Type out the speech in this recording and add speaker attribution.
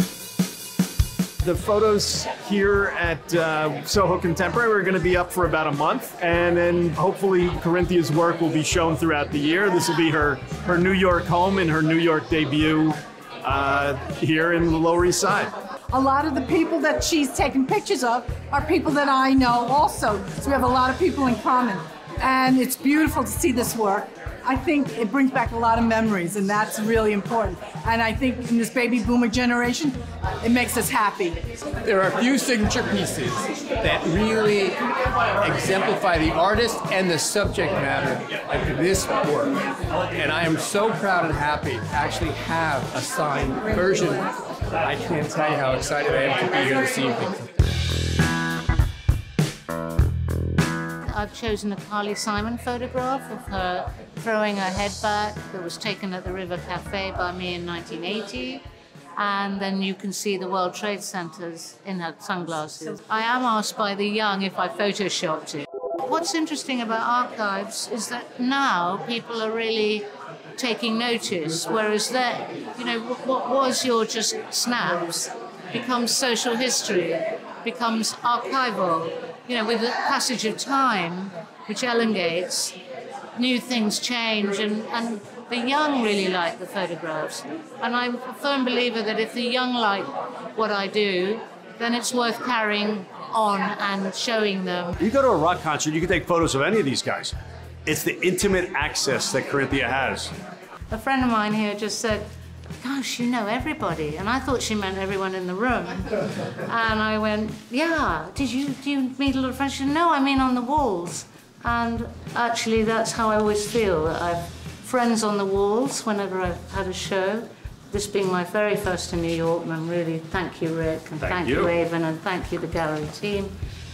Speaker 1: The photos here at uh, Soho Contemporary are going to be up for about a month, and then hopefully Carinthia's work will be shown throughout the year. This will be her her New York home and her New York debut uh, here in the Lower East Side.
Speaker 2: A lot of the people that she's taken pictures of are people that I know also, so we have a lot of people in common, and it's beautiful to see this work. I think it brings back a lot of memories, and that's really important. And I think in this baby boomer generation, it makes us happy.
Speaker 3: There are a few signature pieces that really exemplify the artist and the subject matter of this work. And I am so proud and happy to actually have a signed version. I can't tell you how excited I am to be here this evening.
Speaker 4: I've chosen a Carly Simon photograph of her throwing her head back that was taken at the River Cafe by me in 1980. And then you can see the World Trade Centers in her sunglasses. I am asked by the young if I photoshopped it. What's interesting about archives is that now people are really taking notice, whereas that, you know, what was your just snaps becomes social history, becomes archival you know, with the passage of time, which elongates, new things change, and, and the young really like the photographs. And I'm a firm believer that if the young like what I do, then it's worth carrying on and showing them.
Speaker 5: You go to a rock concert, you can take photos of any of these guys. It's the intimate access that Carinthia has.
Speaker 4: A friend of mine here just said, gosh, you know everybody. And I thought she meant everyone in the room. And I went, yeah, did you, do you meet a lot of friends? She said, no, I mean on the walls. And actually, that's how I always feel, that I've friends on the walls whenever I've had a show. This being my very first in New York, and really thank you, Rick, and thank,
Speaker 5: thank
Speaker 4: you.
Speaker 5: you,
Speaker 4: Avon, and thank you, the gallery team.